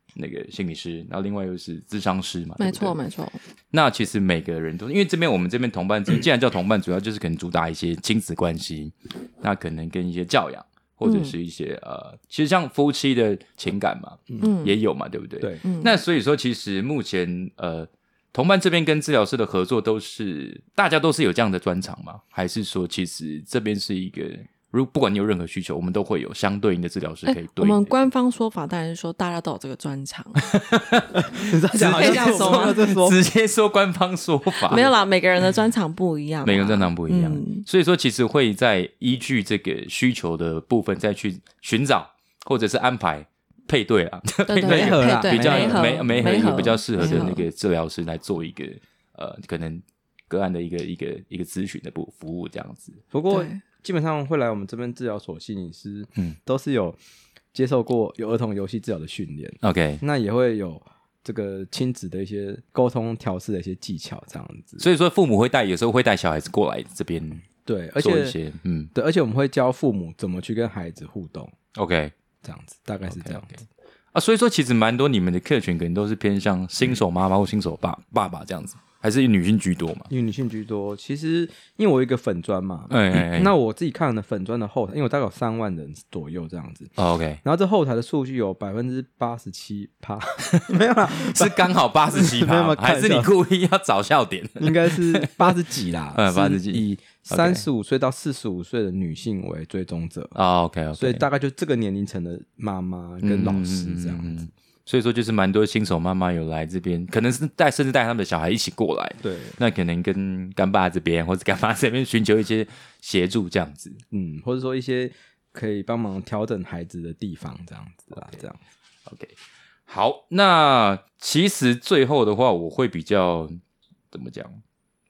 那个心理师，然后另外又是咨商师嘛，对没不对错没错，那其实每个人都，因为这边我们这边同伴，既然叫同伴，主要就是可能主打一些亲子关系，那可能跟一些教养，或者是一些、呃，其实像夫妻的情感嘛，嗯，也有嘛，对不对？对，嗯那所以说，其实目前呃，同伴这边跟治疗师的合作都是大家都是有这样的专长吗？还是说，其实这边是一个，如不管你有任何需求，我们都会有相对应的治疗师可以对哎应的、我们官方说法当然是说大家都有这个专 长， 你知道讲好像可以这样说吗我没有这 说，直接说官方说法，没有啦，每个人的专长不一样啊嘛，每个人专长不一样，嗯所以说其实会在依据这个需求的部分再去寻找或者是安排配对啊， 对对哎配媒合啦对比较媒合没没媒合合有比较适合媒的合那个治疗师来做一个呃可能个案的一个一个一个咨询的部服务这样子。不过对基本上会来我们这边治疗所心理师，嗯嗯，都是有接受过有儿童游戏治疗的训练， OK，那也会有这个亲子的一些沟通调试的一些技巧，这样子。所以说父母会带，有时候会带小孩子过来这边对，而做一且些嗯对，而且我们会教父母怎么去跟孩子互动， OK 这样子，大概是这样子。啊，所以说其实蛮多你们的客群可能都是偏向新手妈妈或新手爸爸爸这样子，还是以女性居多嘛？因为女性居多，其实因为我有一个粉砖嘛，哎哎哎，嗯那我自己看的粉砖的后台，因为我大概有三万人左右这样子。哦 OK。 然后这后台的数据有百分之八十七趴， 没有啦，是刚好八十七 没有没趴，有还是你故意要找笑 点？ 应该是八十几啦，嗯是80几以 OK 三十五岁到四十五岁的女性为追踪者，哦，OK，, o k 所以大概就这个年龄层的妈妈跟老师嗯这样子。所以说就是蛮多新手妈妈有来这边，可能是带甚至带他们的小孩一起过来，对，那可能跟干爸这边或者干妈这边寻求一些协助这样子。嗯，或者说一些可以帮忙调整孩子的地方这样子啊啦，这样。 OK，好，那其实最后的话，我会比较怎么讲？